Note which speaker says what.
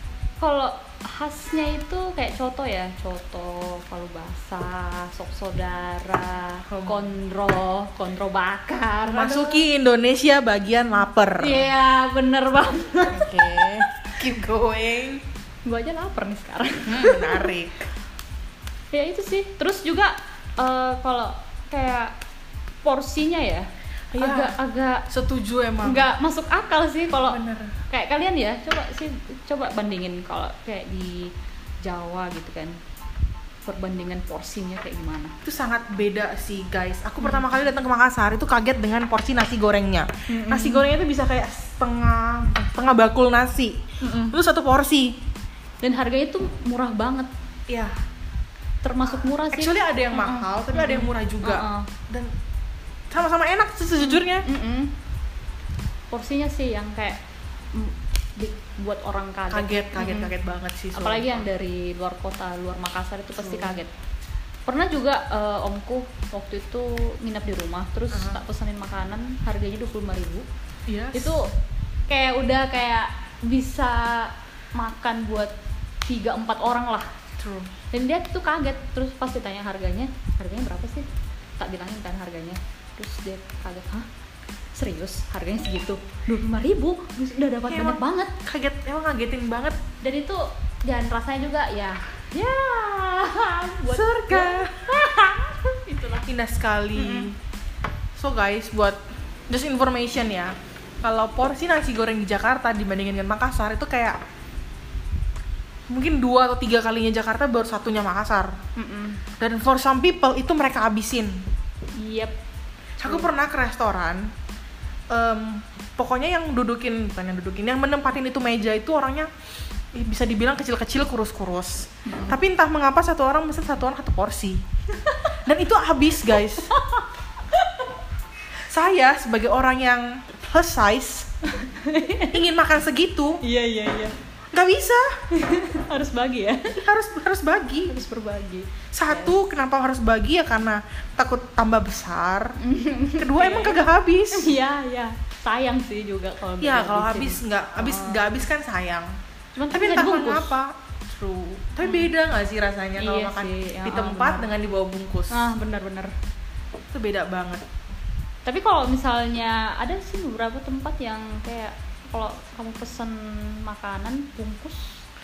Speaker 1: kalau khasnya itu kayak coto ya, coto, palu basah, sok saudara,
Speaker 2: Hmm.
Speaker 1: kondro, kondro bakar. Aduh.
Speaker 2: Masuki Indonesia bagian lapar.
Speaker 1: Iya, bener banget.
Speaker 2: Oke. Keep going.
Speaker 1: Gue aja lapar nih sekarang.
Speaker 2: Hmm, menarik.
Speaker 1: ya itu sih. Terus juga eh, kalau kayak porsinya ya,
Speaker 2: Iya.
Speaker 1: agak-agak
Speaker 2: Setuju emang.
Speaker 1: nggak masuk akal sih kalau
Speaker 2: Bener.
Speaker 1: kayak kalian ya coba sih coba bandingin kalau kayak di Jawa gitu kan perbandingan porsinya kayak gimana
Speaker 2: itu sangat beda sih guys. Aku pertama kali datang ke Makassar itu kaget dengan porsi nasi gorengnya.
Speaker 1: Mm-mm.
Speaker 2: Nasi gorengnya itu bisa kayak setengah setengah bakul nasi. Itu satu porsi.
Speaker 1: dan harganya tuh murah banget
Speaker 2: Ya,
Speaker 1: termasuk murah sih
Speaker 2: actually ada yang
Speaker 1: Mm-mm.
Speaker 2: mahal tapi ada yang murah juga.
Speaker 1: Mm-mm.
Speaker 2: Dan sama-sama enak se- sejujurnya.
Speaker 1: Mm-mm. porsinya sih yang kayak mm, di- buat orang kaget
Speaker 2: Kaget, kaget,
Speaker 1: Mm-mm.
Speaker 2: kaget banget sih. so.
Speaker 1: apalagi yang dari luar kota luar Makassar itu pasti kaget pernah juga eh, omku waktu itu nginap di rumah terus
Speaker 2: Aha.
Speaker 1: tak pesanin makanan harganya dua ribu
Speaker 2: Yes.
Speaker 1: itu kayak udah kayak bisa makan buat tiga empat orang lah
Speaker 2: true.
Speaker 1: dan dia tuh kaget terus pas ditanya harganya harganya berapa sih tak bilangin kan harganya terus dia kaget hah serius harganya segitu dua ribu udah dapat
Speaker 2: Kayak
Speaker 1: banyak
Speaker 2: emang-
Speaker 1: banget
Speaker 2: Kaget, emang ngagetin banget.
Speaker 1: dan itu dan rasanya juga ya ya buat
Speaker 2: Surga.
Speaker 1: itulah
Speaker 2: indah sekali. So guys, buat just information ya, kalau porsi nasi goreng di Jakarta dibandingin dengan Makassar itu kayak mungkin dua atau tiga kalinya Jakarta baru satunya Makassar.
Speaker 1: Mm-mm.
Speaker 2: Dan for some people itu mereka abisin.
Speaker 1: yep
Speaker 2: Aku pernah ke restoran, em, pokoknya yang dudukin bukan yang dudukin, yang menempatin itu meja itu orangnya eh, bisa dibilang kecil-kecil kurus-kurus. Tapi entah mengapa satu orang mesen satu orang satu porsi. Dan itu habis guys. Saya sebagai orang yang plus size ingin makan segitu
Speaker 1: iya iya iya
Speaker 2: nggak bisa
Speaker 1: harus bagi ya
Speaker 2: harus harus bagi
Speaker 1: harus berbagi
Speaker 2: satu kenapa harus bagi ya karena takut tambah besar kedua emang kagak habis
Speaker 1: Iya, iya. Sayang sih juga kalau nggak
Speaker 2: Ya kalau
Speaker 1: dihabisin.
Speaker 2: habis nggak habis
Speaker 1: Oh.
Speaker 2: nggak habis kan sayang.
Speaker 1: Cuman
Speaker 2: Tapi
Speaker 1: bisa
Speaker 2: entah
Speaker 1: dibungkus. Hmm.
Speaker 2: kenapa. True. Tapi beda nggak sih rasanya kalau
Speaker 1: Iya
Speaker 2: makan
Speaker 1: sih, ya,
Speaker 2: di tempat
Speaker 1: benar.
Speaker 2: dengan di bawah bungkus.
Speaker 1: Ah, benar-benar.
Speaker 2: Itu beda banget.
Speaker 1: Tapi kalau misalnya ada sih beberapa tempat yang kayak kalau kamu pesen makanan bungkus